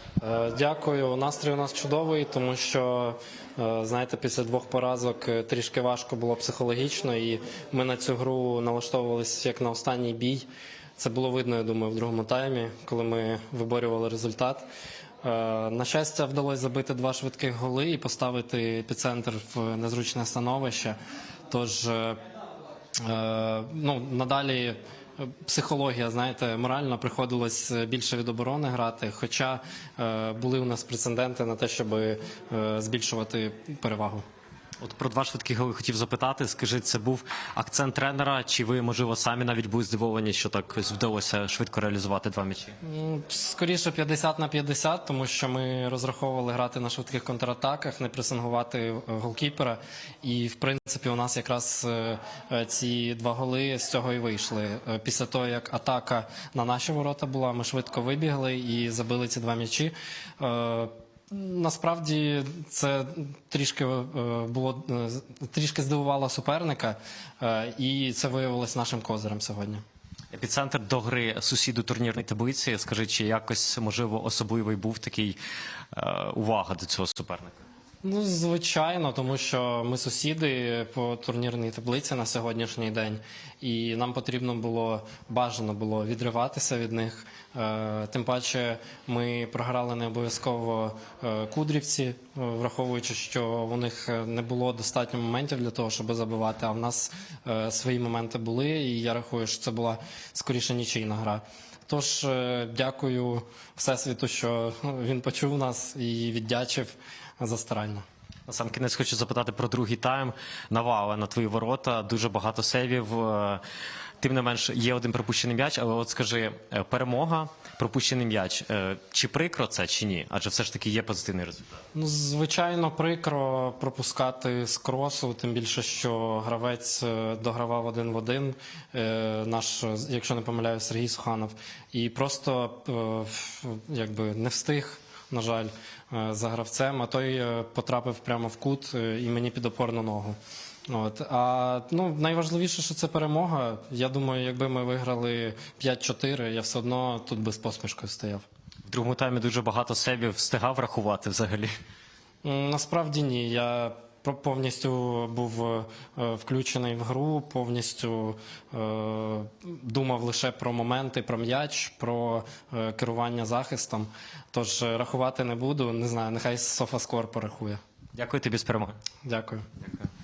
Е, Дякую. Настрій у нас чудовий, тому що е, знаєте, після двох поразок е, трішки важко було психологічно, і ми на цю гру налаштовувалися як на останній бій. Це було видно, я думаю, в другому таймі, коли ми виборювали результат. На щастя, вдалося забити два швидких голи і поставити епіцентр в незручне становище. Тож ну, надалі е, психологія, знаєте, морально приходилось е, більше від оборони грати, хоча е, були у нас прецеденти на те, щоб е, збільшувати перевагу. От про два швидкі голи хотів запитати. Скажи, це був акцент тренера, чи ви, можливо, самі навіть були здивовані, що так вдалося швидко реалізувати два м'ячі? Скоріше 50 на 50, тому що ми розраховували грати на швидких контратаках, не пресингувати е, голкіпера. І в принципі у нас якраз е, е, ці два голи з цього і вийшли. Після того, як атака на наші ворота була, ми швидко вибігли і забили ці два м'ячі. Насправді це трішки е, було е, трішки здивувало суперника, е, і це виявилось нашим козирем сьогодні. Епіцентр до гри сусіду турнірної таблиці. Скажи, чи якось можливо особливий був такий увага до цього суперника? Ну, звичайно, тому що ми сусіди по турнірній таблиці на сьогоднішній день, і нам потрібно було бажано було відриватися від них. Е, Тим паче, ми програли не обов'язково е, кудрівці, е, враховуючи, що у них не було достатньо моментів для того, щоб забивати. А в нас свої моменти були, і я рахую, що це була скоріше нічийна гра. Тож дякую Всесвіту, що він почув нас і віддячив за. На сам кінець хочу запитати про другий тайм. Навали на твої ворота, дуже багато сейвів. Е, Тим не менш, є один пропущений м'яч, але от скажи, е, перемога, пропущений м'яч. Е, Чи прикро це, чи ні? Адже все ж таки є позитивний результат. Ну, звичайно, прикро пропускати з кросу, тим більше, що гравець догравав один в один. Наш, якщо не помиляю, Сергій Суханов, і просто якби не встиг. На жаль, е, за гравцем, а той е, потрапив прямо в кут е, і мені під опорну ногу. От. А ну, найважливіше, що це перемога. Я думаю, якби ми виграли 5-4, я все одно тут би з посмішкою стояв. В другому таймі дуже багато себе встигав рахувати взагалі. Насправді ні. Я повністю був е, включений в гру, повністю е, думав лише про моменти, про м'яч, про е, керування захистом. Тож рахувати не буду. Не знаю, нехай Софаскор порахує. Дякую тобі з перемоги. Дякую. Дякую.